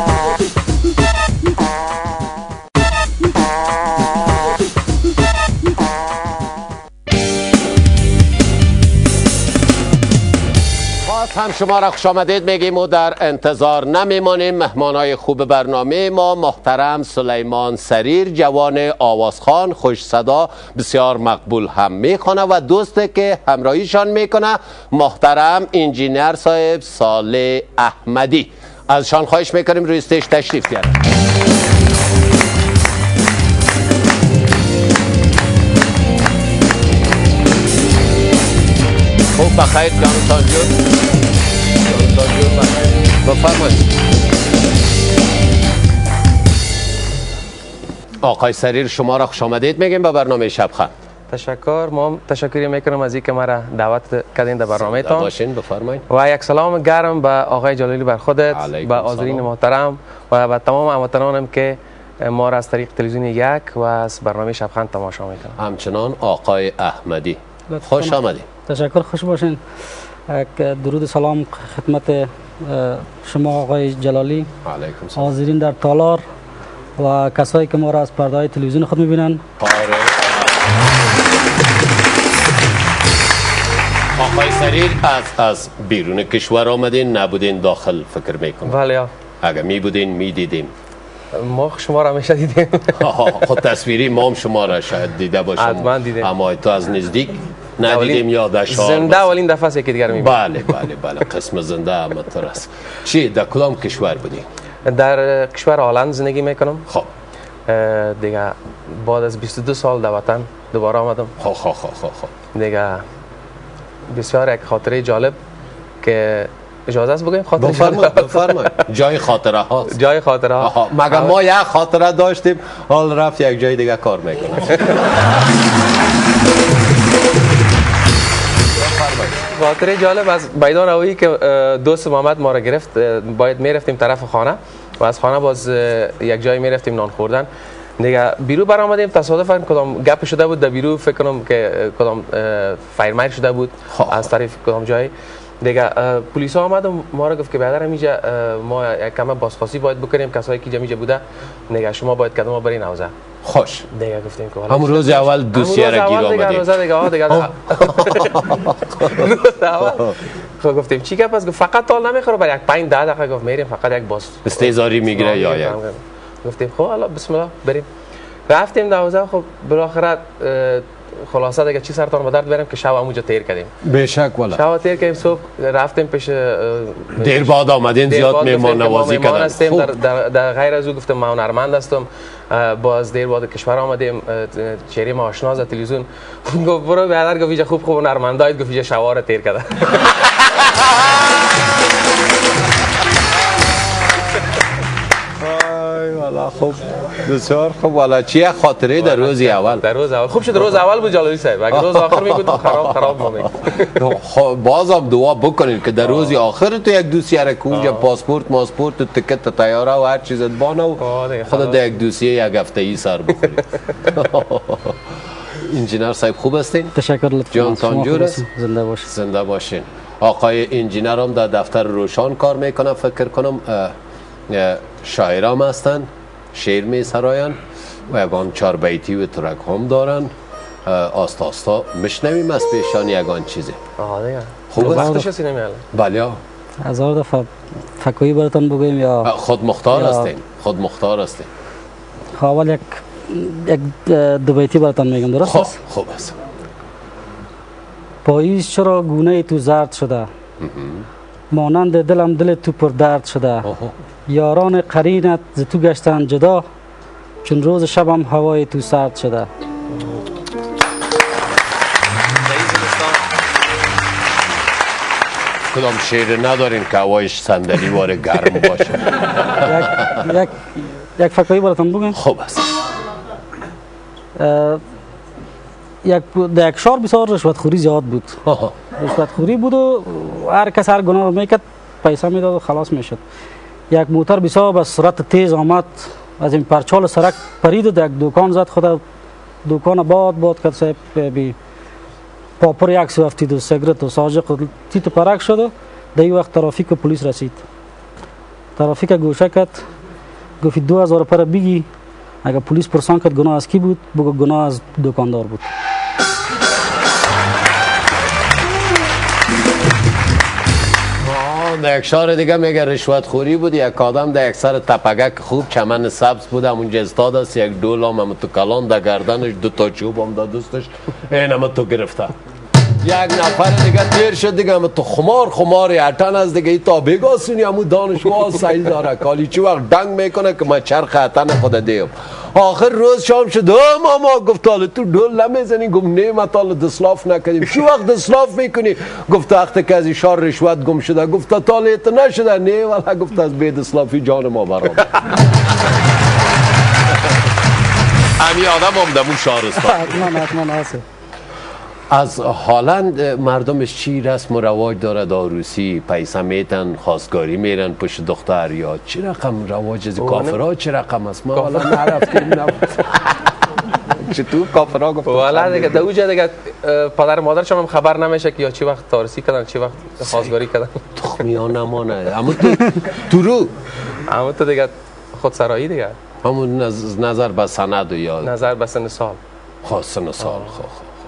هم شما را خوش آمدید. میگیم و در انتظار نمیمانیم. مهمانای خوب برنامه ما محترم سلیمان سریر جوان آوازخان خوش صدا بسیار مقبول هم می‌خونه و دوسته که همراهیشان می‌کنه محترم انجینر صاحب صالح احمدی. ازشان خواهش می‌کنیم روی استیج تشریف بیارن. خوب بخیر. جانتان بفرمایید آقای سریر شما را خوش آمدید. میگیم به برنامه شبخان تشکر. ما تشکری می‌کنم از اینکه مرا دعوت کردین در برنامه تان. باشین بفرمایید. و یک سلام گرم به آقای جلالی بر خودت به حاضرین محترم و به تمام هموطنانم که ما را از طریق تلویزیون یک و از برنامه شبخند تماشا می‌کنم همچنان آقای احمدی. خوش آمدید تشکر خوش باشین. درود سلام خدمت شما آقای جلالی حاضرین در تالار و کسایی که ما را از پرده تلویزیون خود می‌بینن آره. آقای سریر از از بیرون کشور آمدین نبودین داخل فکر می‌کنم. بله. اگر می بودین می دیدیم ما شما را همیشه دیدیم. خود تصویری ما هم شما را شاید دیده باشیم حتما دیدیم. اما تو از نزدیک ندیدیم یا دشار زنده اولین دفعه است که دیگر می‌بینیم. بله بله بله. قسم زنده همتر است. چی در کدام کشور بودی؟ در کشور آلند زندگی می‌کنم. خب. دیگه بعد از 22 سال در وطن دوباره آمدم. خب خب خب خب, خب. دیگه بسیار یک خاطره جالب که اجازه است بگیم خاطره بفرمایید بفرمایید. جای خاطره هاست جای خاطره ها. مگر ما یک خاطره داشتیم حال رفت یک جای دیگه کار می‌کنه. خاطره جالب از بیدان روی که دوست محمد ما را گرفت. باید می‌رفتیم طرف خانه و از خانه باز یک جایی می‌رفتیم نان خوردن. دیگه بیرو برآمدیم تصادفا کدام گپ شده بود در بیرو فکر کنم که کدام فایرمایر شده بود خب. از طریق کدام جایی. دیگه پلیس ها آمد و ما را گفت که بعدا اینجا ما یک کم بازخواسی باید بکنیم. کسایی که جمیجه بوده دیگه شما باید کدام برین اوزه خوش. دیگه گفتیم که همون روز اول دوسیه را گیر آمدیم روز دیگه دیگه روز اول. خب گفتیم چی گپ است فقط تال نمی‌خوره برای یک 5 10 دقیقه گفت میریم فقط یک باز. استیزاری می‌گیره یا یک؟ گفتیم خب حالا بسم الله بریم. رفتیم دوازه خب بالاخره خلاصه دیگه چی سرتان به درد بریم که شب همونجا تیر کردیم. به شک والا شب تیر کردیم صبح رفتیم پیش دیر بعد آمدین زیاد میمان نوازی کردن. در, در, در غیر از او گفتم ما هنرمند هستم. باز دیر بعد کشور آمدیم چهره ما آشنا از تلویزیون. گفت برو بیادر گفت خوب خوب هنرمندای گفت اینجا شوار تیر کرده والا خوب بسیار خوب. والا چی خاطره در روز اول. در روز اول. خوب شد. روز اول بود جلالی صاحب. اگر روز آخر می‌گفت خراب خراب خب، بازم دعا بکنید که در روز آخر تو یک دوسیه که اونجا پاسپورت ماسپورت و تکت تیاره و هر چیز بانه و خدا در یک دوسیه یک هفته ای سر بخورید. انجینر صاحب خوب هستین؟ تشکر لطفا. جان تانجور است زنده باشین. زنده باشین. آقای انجینر هم در دفتر روشان کار می‌کنم فکر کنم شاعرام هستن. شعر می سرایان و یگان چار بیتی و ترک هم دارن. آستا آستا مشنویم از پیشان یگان چیزی. آه دیگه. خوب وقتش بله هزار دفعه فکویی براتون بگویم یا؟ خود مختار هستین. خود مختار هستین. خب، اول یک یک دو بیتی براتون میگم درست خوب خوب است. پاییز چرا گونه تو زرد شده؟ مانند دلم دل تو پر درد شده. یاران قرینت ز تو گشتن جدا چون روز شبم هوای تو سرد شده. کدام شعر ندارین که هوایش صندلی واره گرم باشه؟ یک یک یک فکایی براتون بگم. خوب است یک در یک شهر بسیار رشوت خوری زیاد بود. آها. رشوت خوری بود و هر کس هر گناه رو می‌کرد پیسه می‌داد و خلاص می‌شد. یک موتر بسیار به سرعت تیز آمد از این پرچال سرک پرید و در یک دکان زد خود دکان باد باد کرد صاحب بی پاپر یک سو افتید و سیگرت و ساجق و تیت پرک شد و در این وقت ترافیک و پلیس رسید. ترافیک گوشه کرد گفت دو هزار پر بگی اگر پلیس پرسان کرد گناه از کی بود بگو گناه از دکاندار بود. در یک شهر دیگه میگه رشوت خوری بود یک آدم در یک سر تپگک خوب چمن سبز بود همونجا استاد است یک دول هم تو کلان در گردنش دو تا چوب هم در دستش این هم تو گرفته. یک نفر دیگه تیر شد دیگه هم تو خمار خمار اتن از دیگه ای تا بگاسونی همون دانشگاه سیل داره کالی چی وقت دنگ می‌کنه که من چرخ اتن خود دیم آخر روز شام شد. "آه، ماما گفت حالا تو دول نمی‌زنی؟ گفت نه ما تا دسلاف نکردیم چی وقت دسلاف می‌کنی؟ گفت وقتی که از شار رشوت گم شده. گفت تا لیت نشده. نه والا گفت از بید اسلافی جان ما برام. همی آدم هم دمون شارستان حتما حتما هست از هالند مردمش چی رسم و رواج داره داروسی پیسه میتن خواستگاری میرن پشت دختر یا چی رقم رواج از کافرها چی رقم است؟ ما حالا نرفتیم نبود چطور کافرها گفت والا دیگه در اونجا دیگه پدر و مادرش هم خبر نمیشه که یا چی وقت تارسی کردن چی وقت خواستگاری کردن. تخمیان نمانه اما تو تو رو؟ اما تو دیگه خود سرایی دیگه. همون نظر به سند و یا نظر به سن سال خواستن سال خو